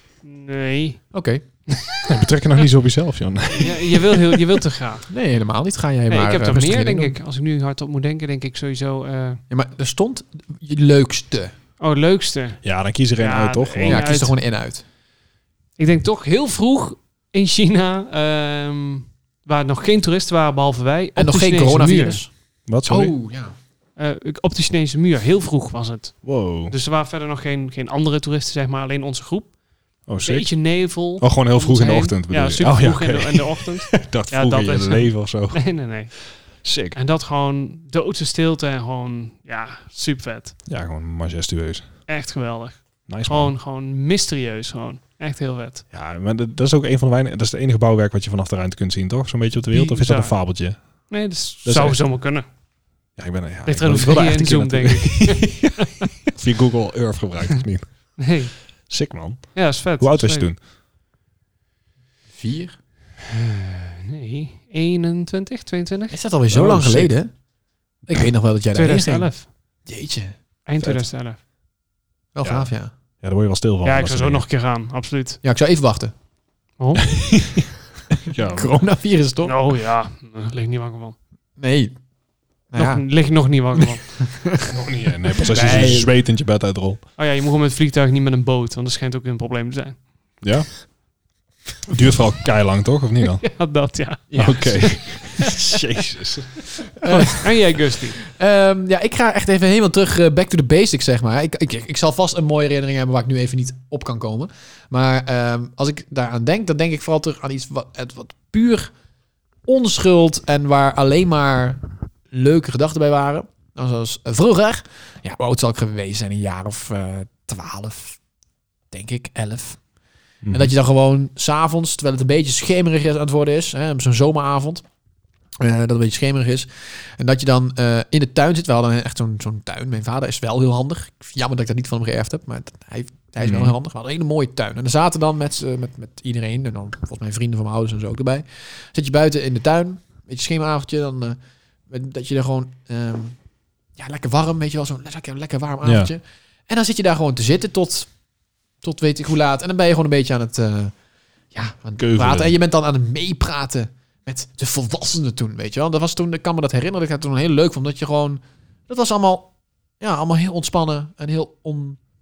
Nee. Oké. Ja, betrek je nog niet zo op jezelf, Jan. Je, je, wil heel, je wilt er graag. Nee, helemaal niet. Ga jij Nee, maar... ik heb eh, er rustig meer, je ding denk doen. ik. Als ik nu hardop moet denken, denk ik sowieso... eh, Ja, maar er stond je leukste. oh, het leukste. Ja, dan kies er één Ja, uit, toch? één Gewoon. ja, uit. kies er gewoon in uit. Ik denk toch heel vroeg in China, ehm, waar nog geen toeristen waren behalve wij. En op nog de geen Chinese coronavirus. Wat, sorry? Oh, ja. muur. Eh, op de Chinese muur, heel vroeg was het. Wow. Dus er waren verder nog geen, geen andere toeristen, zeg maar. Alleen onze groep. Oh, Een sick. beetje nevel. Oh, gewoon heel vroeg in de Heen. ochtend bedoel Ja, je? super oh, vroeg oké. in, de, in de ochtend. Ik dacht Ja, vroeg dat in is- je leven of zo. nee, nee, nee. Sick. En dat gewoon doodse stilte en gewoon, ja, super vet. Ja, gewoon majestueus. Echt geweldig. Nice man. Gewoon, gewoon mysterieus gewoon. Echt heel vet. Ja, maar dat dat is ook een van de weinige... Dat is het enige bouwwerk wat je vanaf de ruimte kunt zien, toch? Zo'n beetje op de wereld? Of is dat een Bizar. fabeltje? Nee, dus is zou echt- zomaar kunnen. Ja, ik ben er. Ja, Ligt ik er een wilde vrije echt een keer inzoom, denk naartoe. ik. Of je Google Earth gebruikt of niet. Nee. Sick man. Ja, is vet. Hoe oud was je Leuk. toen? Vier? Nee, 21, 22? Is dat alweer zo Oh, lang sick. geleden? Ik weet nog wel dat jij daar eerst ging. 2011. Jeetje. Eind Vet. 2011. Wel Ja. gaaf, ja. Ja, daar word je wel stil van. Ja, ik Dat zou soort zo nog dingen. een keer gaan, absoluut. Ja, ik zou even wachten. Ja. Coronavirus, toch? Oh ja, daar lig ik niet wakker van. Nee. Nou ja. Nog, lig ik nog niet wakker van. Nog niet. hè. Nee, pas als je Nee. zo zwetend je bed uitrolt. Oh ja, je moet gewoon met het vliegtuig, niet met een boot, want dat schijnt ook een probleem te zijn. Ja? Het duurt vooral keilang, toch? Of niet dan? Ja, dat ja. Oké. Jezus. En jij, Gusty? Ehm, ja, ik ga echt even helemaal terug eh, back to the basics, zeg maar. Ik, ik, ik zal vast een mooie herinnering hebben waar ik nu even niet op kan komen. Maar ehm, als ik daaraan denk, dan denk ik vooral terug aan iets wat, het, wat puur onschuld en waar alleen maar leuke gedachten bij waren. Nou, Zoals eh, vroeger. Ja, hoe oud zal ik geweest zijn? Een jaar of eh, twaalf, denk ik, elf. Mhm. En dat je dan gewoon s'avonds, terwijl het een beetje schemerig is aan het worden is, hè, zo'n zomeravond, eh, dat het een beetje schemerig is, en dat je dan eh, in de tuin zit. We hadden echt zo'n zo'n tuin. Mijn vader is wel heel handig. Jammer dat ik dat niet van hem geërfd heb, maar dat- hij, hij is wel Mhm. heel handig. We hadden een hele mooie tuin. En dan zaten dan met, z'n- met, met iedereen, en dan volgens mijn vrienden van mijn ouders en zo ook erbij, zit je buiten in de tuin, beetje schemeravondje, dan eh, met- dat je er gewoon ehm, ja, lekker warm, weet je wel, zo'n lekker, lekker warm Ja. avondje. En dan zit je daar gewoon te zitten tot, tot weet ik hoe laat. En dan ben je gewoon een beetje aan het, eh, ja, aan het Keuvelen. praten. En je bent dan aan het meepraten met de volwassenen toen, weet je wel. Dat was toen, ik kan me dat herinneren, dat ik dat toen heel leuk vond. Dat je gewoon, dat was allemaal, ja, allemaal heel ontspannen en heel on...